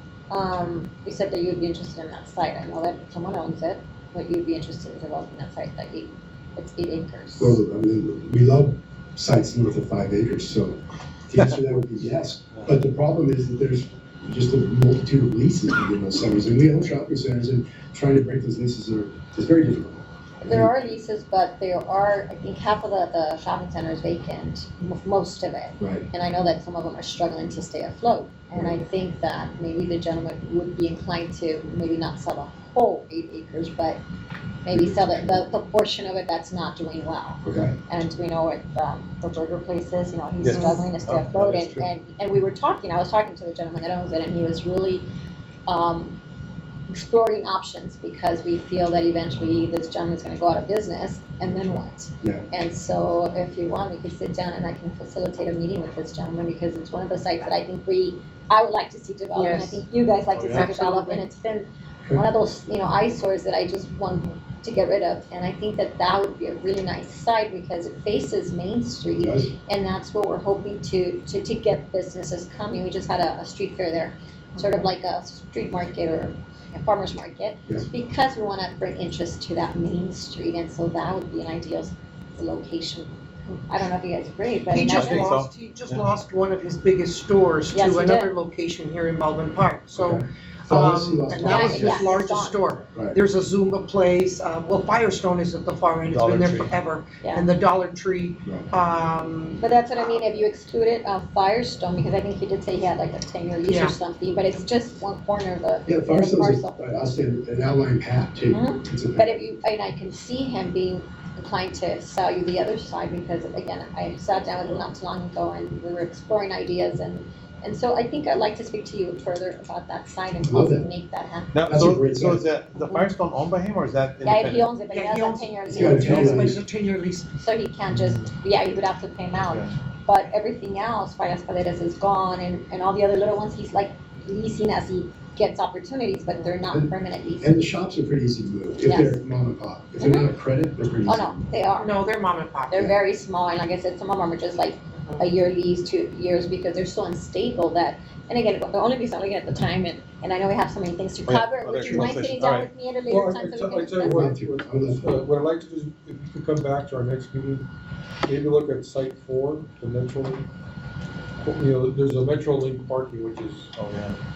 um, you said that you'd be interested in that site. I know that someone owns it, but you'd be interested in developing that site, that eight, it's eight acres. Well, I mean, we love sites north of five acres, so the answer to that would be yes. But the problem is that there's just a multitude of leases within those centers, and we own shopping centers, and trying to break those leases are, is very difficult. There are leases, but there are, I think half of the, the shopping center is vacant, m- most of it. Right. And I know that some of them are struggling to stay afloat. And I think that maybe the gentleman would be inclined to maybe not sell the whole eight acres, but maybe sell the, the, the portion of it that's not doing well. Okay. And we know what, um, the burger place is, you know, he's Yes. struggling to stay Oh, that afloat is and, true. and, and we were talking, I was talking to the gentleman that owns it and he was really, um, exploring options because we feel that eventually this gentleman's gonna go out of business and then what? Yeah. And so if you want, we could sit down and I can facilitate a meeting with this gentleman because it's one of the sites that I think we, I would like to see develop and I Yes. think you guys like Oh, to see yeah. develop and it's been one of those, you know, eyesores that I just want to get rid of. And I think that that would be a really nice site because it faces Main Street. Guys? And that's what we're hoping to, to, to get businesses coming. We just had a, a street fair there, sort of like a street market or a farmer's market. Yeah. Because we wanna bring interest to that Main Street and so that would be an ideal s- location. I don't know if you guys agree, but. He just I think so. lost, he just Yeah. lost one of his biggest stores Yes, to he did. another location here in Baldwin Park, so. Okay. Obviously Um, lost and that was one. Yeah, his it's gone. largest store. Right. There's a Zumba place, uh, well, Firestone is at the far end, it's Dollar been there Tree. forever. Yeah. And the Dollar Tree, um, But that's what I mean, if you excluded uh, Firestone, because I think he did say he had like a ten-year lease Yeah. or something, but it's just one corner of the. Yeah, the Firestone's, parcel. I'll say, an outlying path too. Mm-hmm. Mhm. It's a- But if you, and I can see him being inclined to sell you the other side, because again, I sat down with him not too long ago and we were exploring ideas and, and so I think I'd like to speak to you further about that side and Love possibly that. make that happen. Now, That's a so, great so site. is that, the Firestone owned by him or is that Yeah, if he independent? owns it, but he Yeah, has he a owns- ten-year He's got a lease, ten- it's but it's a ten-year lease. so he can't just, yeah, you would have to pay him out. Yeah. But everything else, Fallas Paredes is gone and, and all the other little ones, he's like leasing as he gets opportunities, but they're not And- permanent leases. And the shops are pretty easy to move, if Yes. they're mom and pop. If they're not a credit, they're pretty easy. Oh, no, they are. No, they're mom and pop. They're Yeah. very small, and like I said, some of them are just like a year lease, two years, because they're so unstable that, and again, the only reason I'm looking at the time, and, and I know we have so many things to Oh, yeah. cover, Oh, would there's you one mind sitting session. down Alright. with me at a Well, later I time so tell we I can tell you discuss? what, Thank you. what, uh, what I'd like to do is, if you could come back to our next meeting, maybe look at site four, the Metro Link. You know, there's a Metro Link parking, which is, Oh, yeah.